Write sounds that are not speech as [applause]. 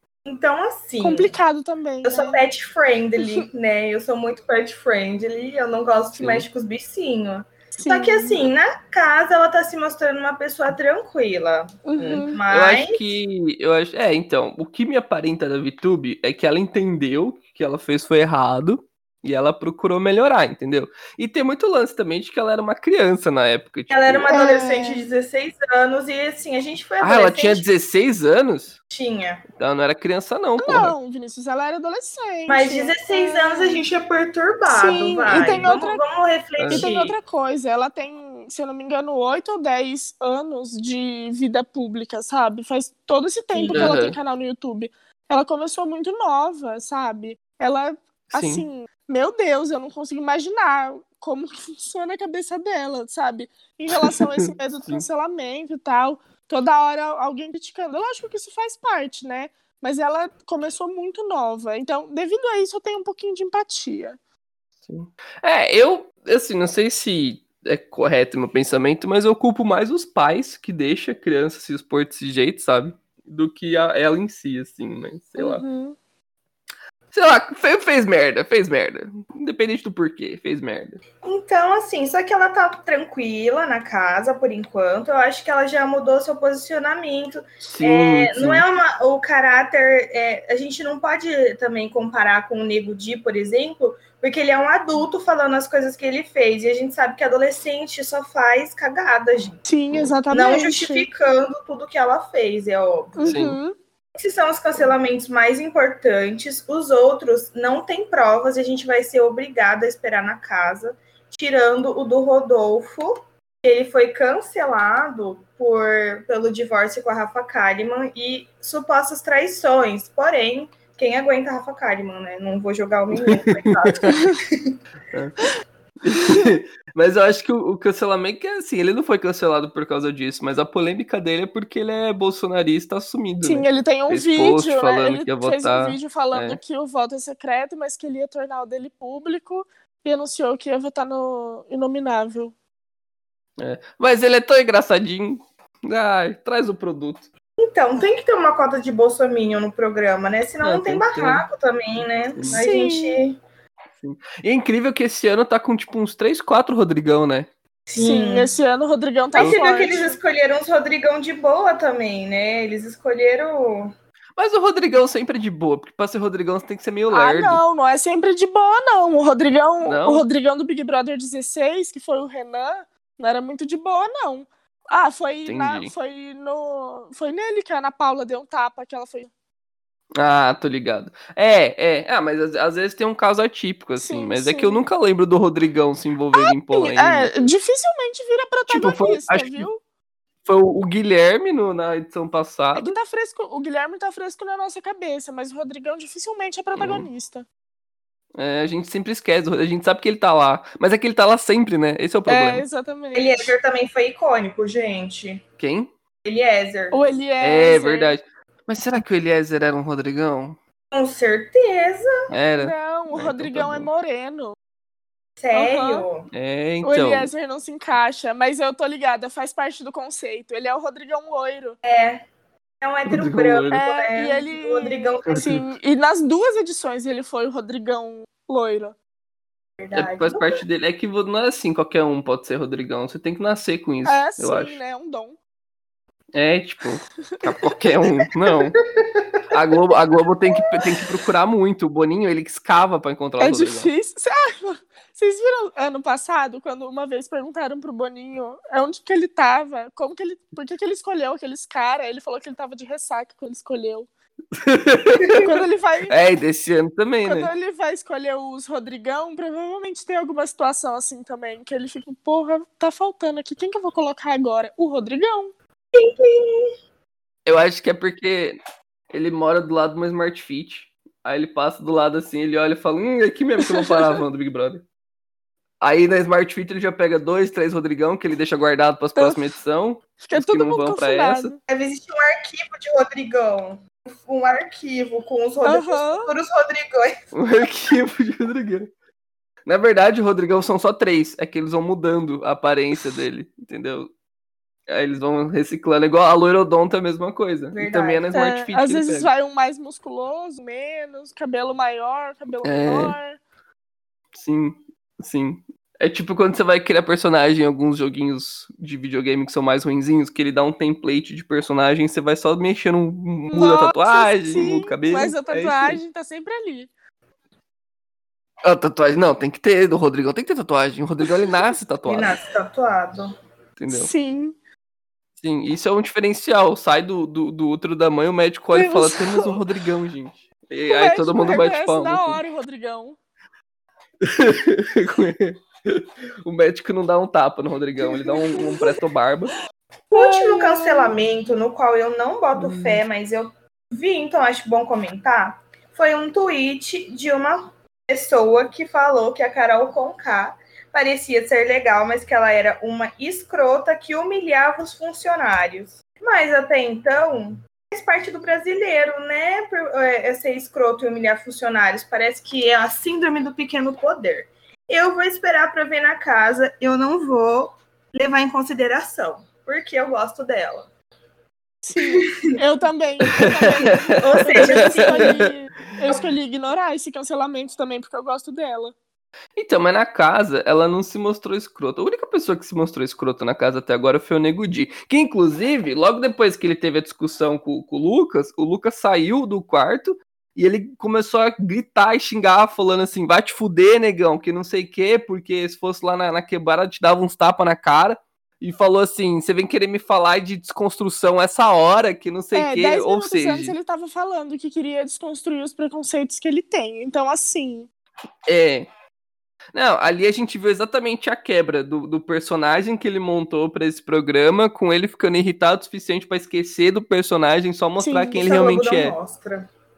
então assim, Complicado também. eu sou né? [laughs] pet friendly, né? Eu sou muito pet friendly, eu não gosto que Sim. mexe com os bichinhos. Sim. Só que assim, na casa ela tá se mostrando uma pessoa tranquila. é. Uhum. Eu Mas acho que. Eu acho, é, então, o que me aparenta da VTube é que ela entendeu que o que ela fez foi errado e ela procurou melhorar, entendeu? E tem muito lance também de que ela era uma criança na época. tipo, ela era uma É. adolescente de 16 anos e assim, a gente foi Ah, adolescente. ela tinha 16 anos? tinha. Ela não era criança, não, porra. Não, Vinícius, ela era adolescente. Mas 16 É. anos a gente é perturbado, Sim, vai. e tem vamos, outra- vamos refletir. E tem outra coisa, ela tem, se eu não me engano, 8 ou 10 anos de vida pública, sabe? Faz todo esse tempo que ela Aham. tem canal no YouTube. Ela começou muito nova, sabe? Ela, Sim. assim, meu Deus, eu não consigo imaginar como que [laughs] funciona a cabeça dela, sabe? Em relação a esse medo do [laughs] Sim. cancelamento e tal. Toda hora alguém criticando. Lógico que isso faz parte, né? Mas ela começou muito nova. Então, devido a isso, eu tenho um pouquinho de empatia. É, eu, assim, não sei se é correto meu pensamento, mas eu culpo mais os pais que deixam a criança se expor desse jeito, sabe? Do que a- ela em si, assim, mas sei lá. Uhum. Sei lá, fe- fez, merda, fez merda. Independente do porquê, fez merda. Então, assim, só que ela tá tranquila na casa por enquanto. Eu acho que ela já mudou seu posicionamento. Sim, É, Não sim. é uma- o caráter. é, a gente não pode também comparar com o Nego Di, por exemplo, porque ele é um adulto falando as coisas que ele fez. E a gente sabe que adolescente só faz cagada, gente. Sim, exatamente. Não justificando tudo que ela fez, é óbvio. Uhum. Sim. Esses são os cancelamentos mais importantes. Os outros não tem provas e a gente vai ser obrigado a esperar na casa, tirando o do Rodolfo. Ele foi cancelado por, pelo divórcio com a Rafa Kalimann e supostas traições. Porém, Quem aguenta a Rafa Kalimann, né? Não vou jogar o menino, [laughs] coitado. Mas eu acho que o, o cancelamento que é assim, ele não foi cancelado por causa disso, mas a polêmica dele é porque ele é bolsonarista assumido. Sim, né? ele tem um Fez post vídeo, né? falando Ele que ia fez votar, um vídeo falando é. que o voto é secreto, mas que ele ia tornar o dele público e anunciou que ia votar no inominável. Mas ele é tão engraçadinho. Ai, traz o produto. Então, tem que ter uma cota de bolsominion no programa, né? Senão Ah, não tem tem que ter. barraco também, né? A Sim. gente. E é incrível que esse ano tá com tipo uns 3, 4 Rodrigão, né? Sim, esse ano o Rodrigão tá Mas você viu que forte. eles escolheram uns Rodrigão de boa também, né? Eles escolheram. Mas o Rodrigão sempre é de boa, porque pra ser Rodrigão você tem que ser meio Ah, lerdo. não, não é sempre de boa, não. O Rodrigão, Não? o Rodrigão do Big Brother 16, que foi o Renan, não era muito de boa, não. Ah, foi, na- Entendi. foi, no, foi nele que a Ana Paula deu um tapa, que ela foi. Ah, tô ligado. É, é. Ah, mas às, às vezes tem um caso atípico, assim. Sim, mas é que sim. eu nunca lembro do Rodrigão se envolvendo em polêmica. É, dificilmente vira Tipo, foi- protagonista, acho que- viu? Foi o o Guilherme no- na edição É passada. que tá fresco, o Guilherme tá fresco na nossa cabeça, mas o Rodrigão dificilmente Hum, é protagonista. É, a gente sempre esquece, a gente sabe que ele tá lá. Mas é que ele tá lá sempre, né? Esse é o é, problema. exatamente. Eliezer também foi icônico, gente. Quem? Eliezer. O Eliezer. É, verdade. Mas será que o Eliezer era um Rodrigão? Com certeza. Era. Não, o É, então tá Rodrigão é bom. moreno. Sério. É, O então. Eliezer não se encaixa, mas eu tô ligada, faz parte do conceito. Ele é o Rodrigão loiro. É. É um hétero Rodrigão branco, loiro. né? É, e ele- O Rodrigão é Assim, e nas duas edições ele foi o Rodrigão loiro. É, verdade. faz parte dele. É que vo- não é assim, qualquer um pode ser Rodrigão. Você tem que nascer com isso, É eu acho. sim, né? Um dom. É, tipo, pra qualquer um. Não. A Globo, a Globo tem, que, tem que procurar muito. O Boninho, ele escava pra encontrar É o Rodrigão. difícil. Cê- Ah, Vocês viram ano passado, quando uma vez perguntaram pro Boninho onde que ele tava, como que ele. Por que, que ele escolheu aqueles caras? Ele falou que ele tava de ressaca quando [laughs] escolheu. quando ele vai. É, e desse ano também, Quando é? né? ele vai escolher os Rodrigão, provavelmente tem alguma situação assim também, que ele fica, porra, tá faltando aqui. Quem que eu vou colocar agora? O Rodrigão. Eu acho que é porque ele mora do lado de uma Smart Fit. Aí ele passa do lado assim, ele olha e fala: Hum, é aqui mesmo que eu vou parar a van do Big Brother. Aí na Smart Fit ele já pega dois, três Rodrigão, que ele deixa guardado pras Então- próximas edição. Fica Os que todo não mundo vão pra confinado. Deve existir um arquivo de Rodrigão. Um arquivo com os, Rodri... Aham. os futuros Rodrigões. Um arquivo de Rodrigão. Na verdade, o Rodrigão são só três. É que eles vão mudando a aparência dele, entendeu? Aí eles vão reciclando. Igual a Loirodonta é a mesma coisa. E Verdade. também é na Smart É, Fit. às que ele vezes pega. vai um mais musculoso, menos, cabelo maior, cabelo É. menor. Sim, sim. É tipo quando você vai criar personagem em alguns joguinhos de videogame que são mais ruinzinhos, que ele dá um template de personagem, você vai só mexendo, um- muda Nossa, a tatuagem, sim, muda o cabelo. Mas é a isso aí. tatuagem tá sempre ali. a Ah, tatuagem, não, tem que ter, do Rodrigão tem que ter tatuagem. O Rodrigão, ele nasce tatuado, E nasce tá tatuado. entendeu? Sim. Sim, isso é um diferencial. Sai do, do, do útero da mãe, o médico olha e fala, Deus. temos um Rodrigão, gente. [laughs] E O aí todo médico mundo bate reconhece da palma. assim. hora o Rodrigão. [laughs] o médico não dá um tapa no Rodrigão, ele dá um, um presto-barba. O último cancelamento, no qual eu não boto fé, mas eu vi, então acho bom comentar, foi um tweet de uma pessoa que falou que a Carol Conká parecia ser legal, mas que ela era uma escrota que humilhava os funcionários. Mas até então, faz parte do brasileiro, né? Por- é, é ser escroto e humilhar funcionários. Parece que é a síndrome do pequeno poder. Eu vou esperar para ver na casa, eu não vou levar em consideração porque eu gosto dela. Eu também. Eu [laughs] também. Ou seja, eu escolhi, eu escolhi ignorar esse cancelamento também, porque eu gosto dela. Então, mas na casa, ela não se mostrou escrota. A única pessoa que se mostrou escrota na casa até agora foi o Nego Di. Que, inclusive, logo depois que ele teve a discussão com, com o Lucas, o Lucas saiu do quarto e ele começou a gritar e xingar, falando assim, vai te fuder, negão, que não sei o quê, porque se fosse lá na, na quebrada, te dava uns tapas na cara. E falou assim, você vem querer me falar de desconstrução essa hora, que não sei o é, quê. 10 Ou minutos antes seja, ele tava falando que queria desconstruir os preconceitos que ele tem. Então, assim, É. Não, ali a gente viu exatamente a quebra do, do personagem que ele montou pra esse programa, com ele ficando irritado o suficiente pra esquecer do personagem, só mostrar Sim, é quem ele Isso realmente a Globo não é. Mostra.